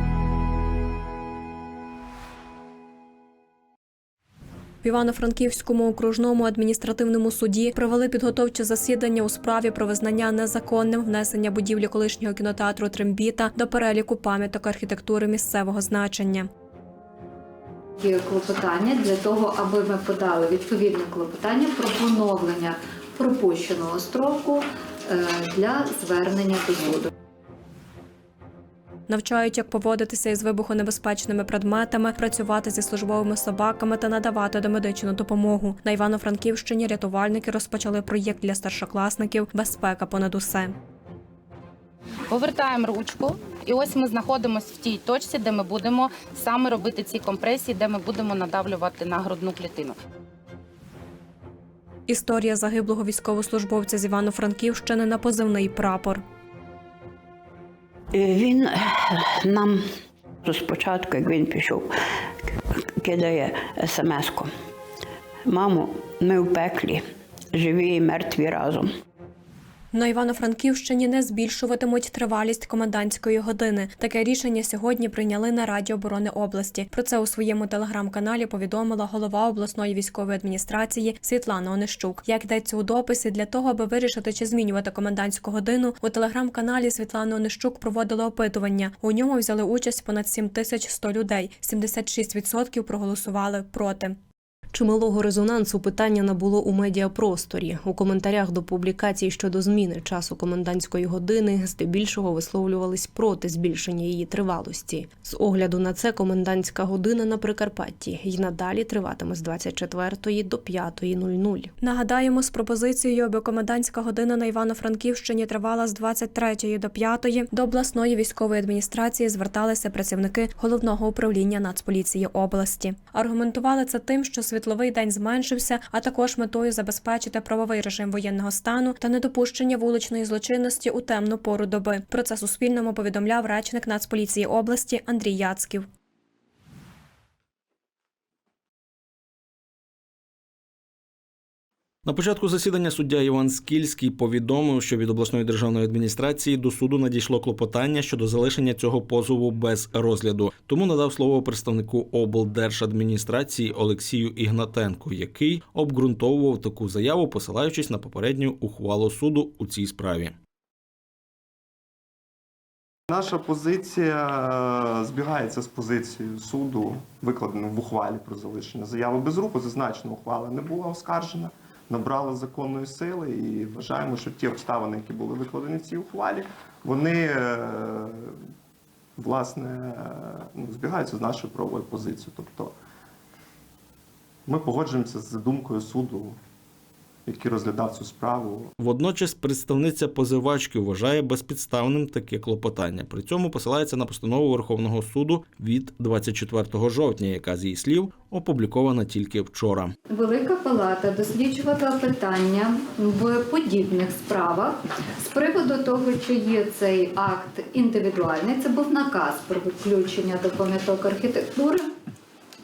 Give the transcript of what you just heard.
В Івано-Франківському окружному адміністративному суді провели підготовче засідання у справі про визнання незаконним внесення будівлі колишнього кінотеатру Трембіта до переліку пам'яток архітектури місцевого значення. Клопотання для того, аби ми подали відповідне клопотання про поновлення пропущеного строку е, для звернення до суду. Навчають, як поводитися із вибухонебезпечними предметами, працювати зі службовими собаками та надавати домедичну допомогу. На Івано-Франківщині рятувальники розпочали проєкт для старшокласників Безпека понад усе. Повертаємо ручку, і ось ми знаходимося в тій точці, де ми будемо саме робити ці компресії, де ми будемо надавлювати на грудну клітину. Історія загиблого військовослужбовця з Івано-Франківщини на позивний прапор. Е, Він е, нам спочатку, як він пішов, кидає смс-ку. Мамо, ми в пеклі, живі і мертві разом. На Івано-Франківщині не збільшуватимуть тривалість комендантської години. Таке рішення сьогодні прийняли на Раді оборони області. Про це у своєму телеграм-каналі повідомила голова обласної військової адміністрації Світлана Онищук. Як йдеться у дописі, для того, аби вирішити, чи змінювати комендантську годину, у телеграм-каналі Світлани Онищук проводили опитування. У ньому взяли участь понад 7100 людей. 76% проголосували проти. Чималого резонансу питання набуло у медіапросторі. У коментарях до публікацій щодо зміни часу комендантської години здебільшого висловлювались проти збільшення її тривалості. З огляду на це комендантська година на Прикарпатті й надалі триватиме з 24 до 5.00. Нагадаємо, з пропозицією, аби комендантська година на Івано-Франківщині тривала з 23 до 5, до обласної військової адміністрації зверталися працівники головного управління Нацполіції області. Аргументували це тим, що світловий день зменшився, а також метою забезпечити правовий режим воєнного стану та недопущення вуличної злочинності у темну пору доби. Про це Суспільному повідомляв речник Нацполіції області Андрій Яцьків. На початку засідання суддя Іван Скільський повідомив, що від обласної державної адміністрації до суду надійшло клопотання щодо залишення цього позову без розгляду. Тому надав слово представнику облдержадміністрації Олексію Ігнатенку, який обґрунтовував таку заяву, посилаючись на попередню ухвалу суду у цій справі. Наша позиція е, збігається з позицією суду, викладеною в ухвалі про залишення заяви без руху. Зазначена ухвала не була оскаржена, набрала законної сили і вважаємо, що ті обставини, які були викладені в цій ухвалі, вони е, власне ну, збігаються з нашою правовою позицією. Тобто ми погоджуємося з думкою суду, який розглядав цю справу. Водночас представниця позивачки вважає безпідставним таке клопотання. При цьому посилається на постанову Верховного суду від 24 жовтня, яка з її слів опублікована тільки вчора. Велика палата досліджувала питання в подібних справах з приводу того, чи є цей акт індивідуальний. Це був наказ про включення до пам'яток архітектури.